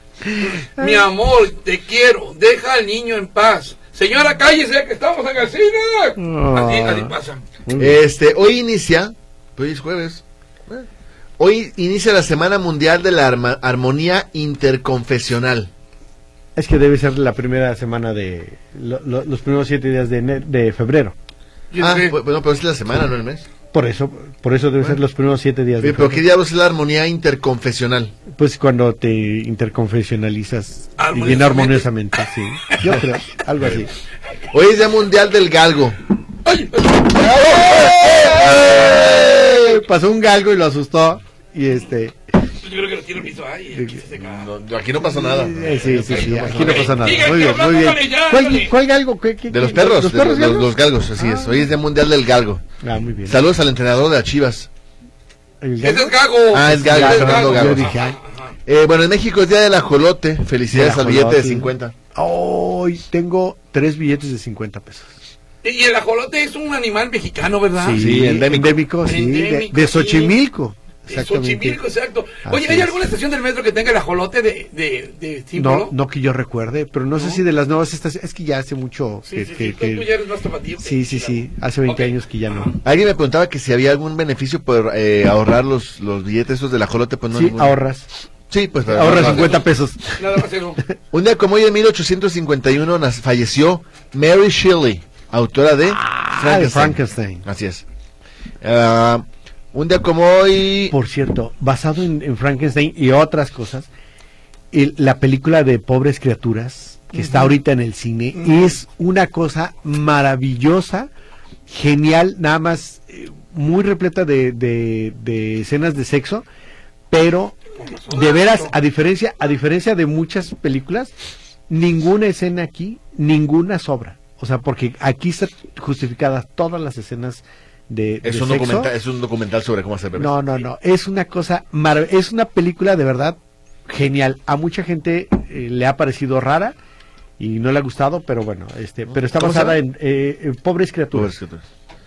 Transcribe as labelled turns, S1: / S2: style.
S1: Mi amor, te quiero. Deja al niño en paz. Señora, cállese que estamos en el cine.
S2: Ah.
S1: Así, así pasa.
S3: Este, hoy inicia, hoy es jueves, eh, hoy inicia la Semana Mundial de la Arma- Armonía Interconfesional.
S2: Es que debe ser la primera semana de lo- lo- los primeros siete días de, ene- de febrero.
S1: Yo
S3: Ah,
S1: sé.
S2: pues.
S3: bu- bueno, pero es la semana, no el mes.
S2: Por eso, por eso debe ser los primeros siete días.
S3: Oye,
S2: de
S3: pero ¿qué
S2: febrero.
S3: diablos es la armonía interconfesional?
S2: Pues cuando te interconfesionalizas
S1: Ah,
S2: y bien
S1: Armoniosamente.
S2: armoniosamente, sí. Yo creo, algo así.
S3: Hoy es Día Mundial del Galgo.
S1: Ay,
S2: Eh, Pasó un galgo y lo asustó y este
S1: yo creo que lo tiene listo. Ay, aquí se seca.
S3: No, no, aquí no pasa nada.
S2: Eh, sí, sí, sí, aquí no
S1: Ok,
S2: pasa nada.
S1: sigue,
S2: Muy bien, muy
S1: hablando,
S2: bien.
S1: dale, ya,
S2: ¿Cuelga,
S1: dale.
S2: cuelga algo? ¿Qué- qué-
S3: De los
S2: qué-
S3: perros,
S2: ¿Los
S3: de los,
S2: perros
S3: los-
S2: galgos?
S3: los galgos, Ah. así es. Hoy es Día Mundial del Galgo.
S2: Ah, muy bien.
S3: Saludos al entrenador de las Chivas.
S2: ¿El
S1: Ese es
S2: galgo?
S1: Gago.
S3: Ah, es Gago,
S1: Ese
S3: Fernando
S2: Yo
S3: Gago.
S2: dije,
S1: Ajá,
S2: ay,
S1: ajá.
S3: Eh, bueno, en México es Día del Ajolote. Felicidades
S2: El
S3: al billete de
S2: ajolote.
S3: 50.
S2: Hoy tengo tres billetes de 50 pesos.
S1: Y y el ajolote es un animal mexicano, ¿verdad?
S3: Ah, sí, endémico.
S2: sí, de-
S1: Endémico,
S2: de,
S1: sí.
S2: Xochimilco.
S1: De
S2: Exactamente.
S1: Xochimilco, exacto. Oye,
S2: Así
S1: ¿hay
S2: es.
S1: alguna estación del metro que tenga el ajolote de, de, de símbolo?
S2: No, no que yo recuerde, pero no, sé si de las nuevas estaciones. Es que ya hace mucho
S1: Sí,
S2: que.
S1: sí,
S2: que-
S1: sí, tú-
S2: que-
S1: tú ya eres más tapatío.
S2: sí, sí, sí, hace 20
S1: Ok.
S2: años que ya no.
S1: Ajá.
S3: Alguien me preguntaba que si había algún beneficio por eh, ahorrar los, los billetes esos del ajolote. Pues no
S2: sí,
S3: ninguno.
S2: ahorras.
S3: Sí, pues
S2: Ahorras 50 pesos.
S1: Nada más eso.
S3: Un día como hoy en 1851 nas- falleció Mary Shelley, autora de
S2: Ah, de Frankenstein.
S3: Así es. Ah, un día como hoy.
S2: Por cierto, basado en, en Frankenstein y otras cosas, el- la película de Pobres Criaturas, que está ahorita en el cine, es una cosa maravillosa, genial, nada más eh, muy repleta de, de- de escenas de sexo, pero de veras, a diferencia, a diferencia de muchas películas, ninguna escena aquí, ninguna sobra. O sea, porque aquí están justificadas todas las escenas de, de
S3: Es un,
S2: sexo.
S3: documental, es un documental sobre cómo hacer bebés.
S2: No, no, no. Es una cosa marav- Es una película de verdad genial. A mucha gente eh, le ha parecido rara y no le ha gustado, pero bueno, este, pero está
S3: ¿Cómo se
S2: basada en,
S3: llama?
S2: eh, en pobres
S3: Pobres
S2: criaturas.
S3: criaturas.